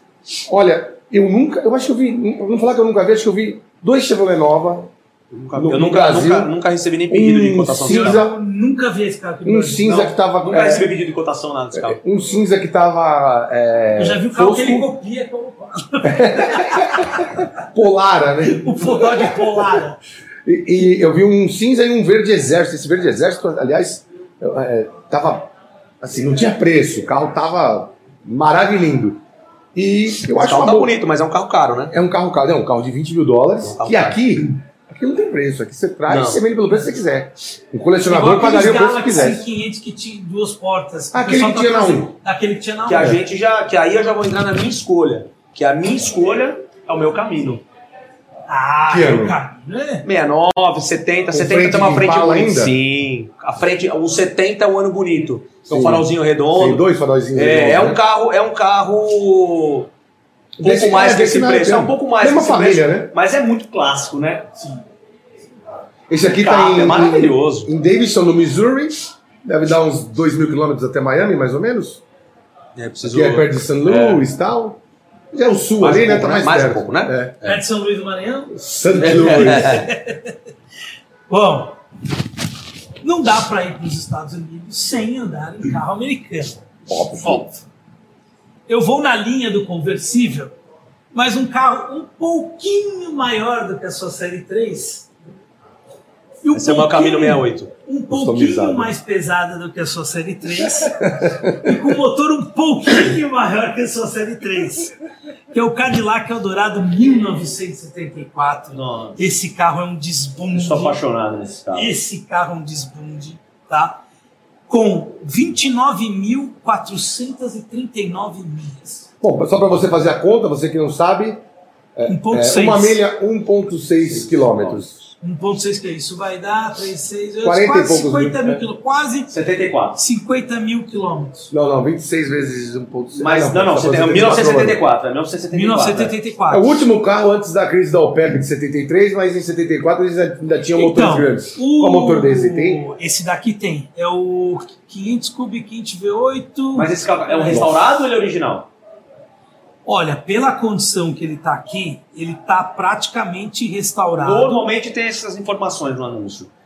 olha, eu nunca, eu acho que eu vi, eu não vou falar que eu nunca vi, acho que eu vi dois Chevrolet Nova, Eu nunca, No eu nunca, Brasil, nunca, nunca recebi nem pedido de um cotação. cinza. desse carro. Eu nunca vi esse carro aqui no um Brasil. cinza Não, que tava. Nunca é, recebi pedido de cotação nada desse carro. um cinza que tava. é, Eu já vi o carro que fosco, ele copia com o Polara, né? forró de Polara. E, e eu vi um cinza e um verde exército. Esse verde exército, aliás, eu, é, tava assim, não tinha preço, o carro tava maravilhindo. E eu O acho carro uma tá boa- bonito, mas é um carro caro, né? É um carro caro, é um carro de 20 mil É dólares. um carro que caro. aqui, aqui não tem preço. Aqui você traz Não. e você vende pelo preço que você quiser. Um Igual colecionador aqueles pagaria o preço que Galaxy quiser. 500 que tinha duas portas. O Aquele pessoal que tinha na um. fazendo- Aquele que tinha na Que a 1. gente já. Que aí eu já vou entrar na minha escolha. Que a minha escolha é o meu caminho. Ah, Que um. ano? o caminho, né? 69, 70, Com 70 tem frente uma de frente Impala bonita. ainda? Sim. A frente, o 70 é um ano bonito. É um Sim. farolzinho Tem redondo. dois farolzinhos. É, redondos, né? é um carro, é um carro um pouco Desse- mais é, desse desse naipe, preço. É um é. pouco mais Tem uma desse família, preço, né? Mas é muito clássico, né? Esse aqui tá Carro, em, é maravilhoso. em, em Davidson, no Missouri. Deve dar uns 2 mil quilômetros até Miami, mais ou menos. É, preciso... Que é perto de St. Louis e tal. Já é o sul Mais ali, um né? pouco, Tá né? mais, Mais um perto. pouco, né? É de São Luís do Maranhão. É. St. Louis. Bom, não dá para ir para os Estados Unidos sem andar em carro americano. Óbvio. Eu vou na linha do conversível, mas um carro um pouquinho maior do que a sua série 3. E um Esse é o meu caminho pouquinho- 68. Um Customizado. pouquinho mais pesada do que a sua série 3. e com um motor um pouquinho maior que a sua série 3. Que é o Cadillac Eldorado 1974. Nossa, Esse carro é um eu desbunde. sou apaixonado nesse carro. Esse carro é um desbunde, tá? Com 29.439 milhas. Bom, só para você é, fazer a conta, você que não sabe, 1.6. é uma milha 1,6 quilômetros. 1.6 que é isso? Vai dar 36, 40 e quase poucos 50 mil mil, é. quilômetros. Quase 74. 50 mil quilômetros. Não, não, 26 vezes 1.6. Mas, não, tá não, você tem 1974, é 1974. 1974. É o último carro antes da crise da OPEP de 73, mas em 74 eles ainda tinham motores grandes. o- Qual motor desse tem? Esse daqui tem. É o 500 Cubic Inch V8. Mas esse carro é um restaurado ou ele é original? Olha, pela condição que ele está aqui, ele está praticamente restaurado. Normalmente tem essas informações no anúncio.